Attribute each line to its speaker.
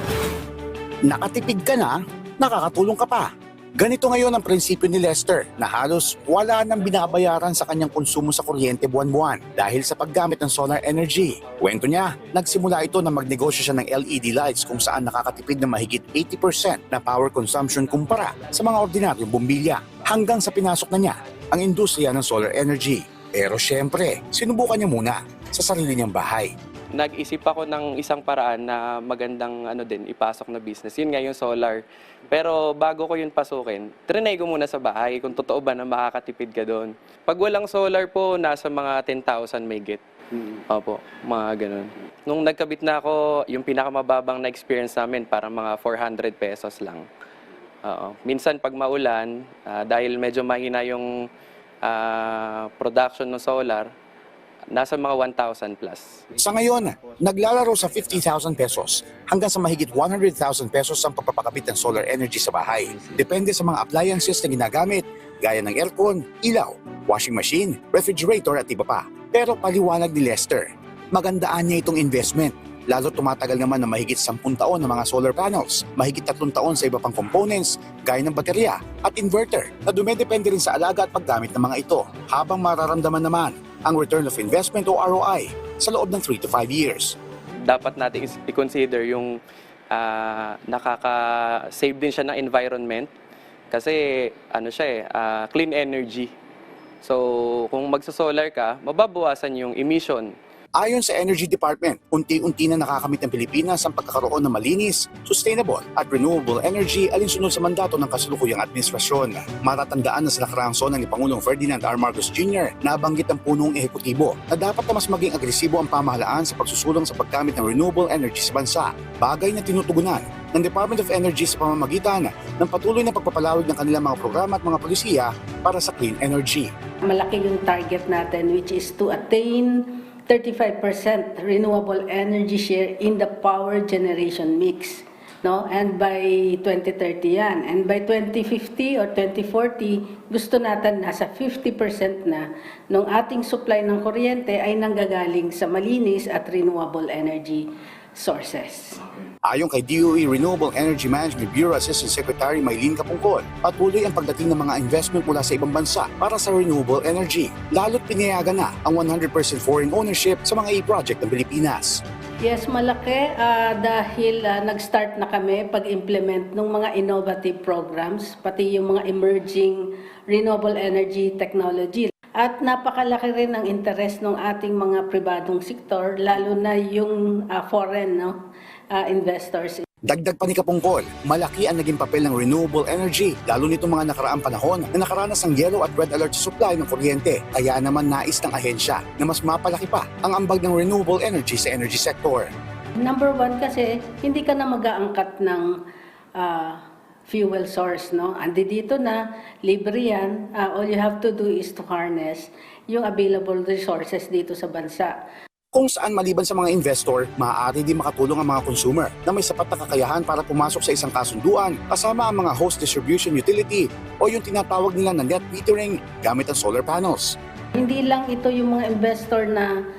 Speaker 1: Nakatipid ka na, nakakatulong ka pa. Ganito ngayon ang prinsipyo ni Lester na halos wala nang binabayaran sa kanyang konsumo sa kuryente buwan-buwan dahil sa paggamit ng solar energy. Kwento niya, nagsimula ito na magnegosyo siya ng LED lights kung saan nakakatipid ng mahigit 80% na power consumption kumpara sa mga ordinaryong bumbilya hanggang sa pinasok na niya ang industriya ng solar energy. Pero syempre, sinubukan niya muna sa sarili niyang bahay.
Speaker 2: Nag-isip ako ng isang paraan na magandang ano din ipasok na business. Yun nga yung solar. Pero bago ko yun pasukin, trinay ko muna sa bahay kung totoo ba na makakatipid ka doon. Pag walang solar po, nasa mga 10,000 may get. Opo, mga ganun. Nung nagkabit na ako, yung pinakamababang na experience namin, para mga 400 pesos lang. Oo. Minsan pag maulan, ah, dahil medyo mahina yung ah, production ng solar, nasa mga 1,000 plus.
Speaker 1: Sa ngayon, naglalaro sa 50,000 pesos hanggang sa mahigit 100,000 pesos ang pagpapakabit ng solar energy sa bahay. Depende sa mga appliances na ginagamit, gaya ng aircon, ilaw, washing machine, refrigerator at iba pa. Pero paliwanag ni Lester, magandaan niya itong investment lalo tumatagal naman na mahigit 10 taon ng mga solar panels, mahigit 3 taon sa iba pang components, gaya ng baterya at inverter na dumedepende rin sa alaga at paggamit ng mga ito habang mararamdaman naman ang return of investment o ROI sa loob ng 3 to 5 years.
Speaker 2: dapat natin i-consider yung ah, nakaka-save din siya ng environment kasi ano siya eh, ah, clean energy. So, kung magsa-solar ka, mababawasan yung emission.
Speaker 1: Ayon sa Energy Department, unti-unti na nakakamit ng Pilipinas ang pagkakaroon ng malinis, sustainable at renewable energy alinsunod sa mandato ng kasalukuyang administrasyon. Matatandaan na sa nakaraang sona ni Pangulong Ferdinand R. Marcos Jr. nabanggit ang punong ehekutibo na dapat na mas maging agresibo ang pamahalaan sa pagsusulong sa paggamit ng renewable energy sa bansa, bagay na tinutugunan ng Department of Energy sa pamamagitan ng patuloy na pagpapalawig ng kanilang mga programa at mga polisiya para sa clean energy.
Speaker 3: Malaki yung target natin which is to attain 35% renewable energy share in the power generation mix. No? And by 2030 yan. And by 2050 or 2040, gusto natin nasa 50% na ng ating supply ng kuryente ay nanggagaling sa malinis at renewable energy sources.
Speaker 1: Ayon kay DOE Renewable Energy Management Bureau Assistant Secretary Maylene Kapungkol, patuloy ang pagdating ng mga investment mula sa ibang bansa para sa renewable energy. Lalo't pinayagan na ang 100% foreign ownership sa mga e-project ng Pilipinas.
Speaker 3: Yes, malaki ah, dahil ah, nag-start na kami pag-implement ng mga innovative programs, pati yung mga emerging renewable energy technology. At napakalaki rin ang interest ng ating mga pribadong sektor, lalo na yung ah, foreign no, ah, investors.
Speaker 1: Dagdag pa ni Kapungkol, malaki ang naging papel ng renewable energy, lalo nitong mga nakaraang panahon na nakaranas ng yellow at red alert supply ng kuryente. Kaya naman nais ng ahensya na mas mapalaki pa ang ambag ng renewable energy sa energy sector.
Speaker 3: Number one kasi, hindi ka na mag-aangkat ng ah, fuel source, no? Andi dito na, libre yan. Ah, all you have to do is to harness yung available resources dito sa bansa.
Speaker 1: Kung saan maliban sa mga investor, maaari din makatulong ang mga consumer na may sapat na kakayahan para pumasok sa isang kasunduan kasama ang mga host distribution utility o yung tinatawag nila na net metering gamit ang solar panels.
Speaker 3: Hindi lang ito yung mga investor na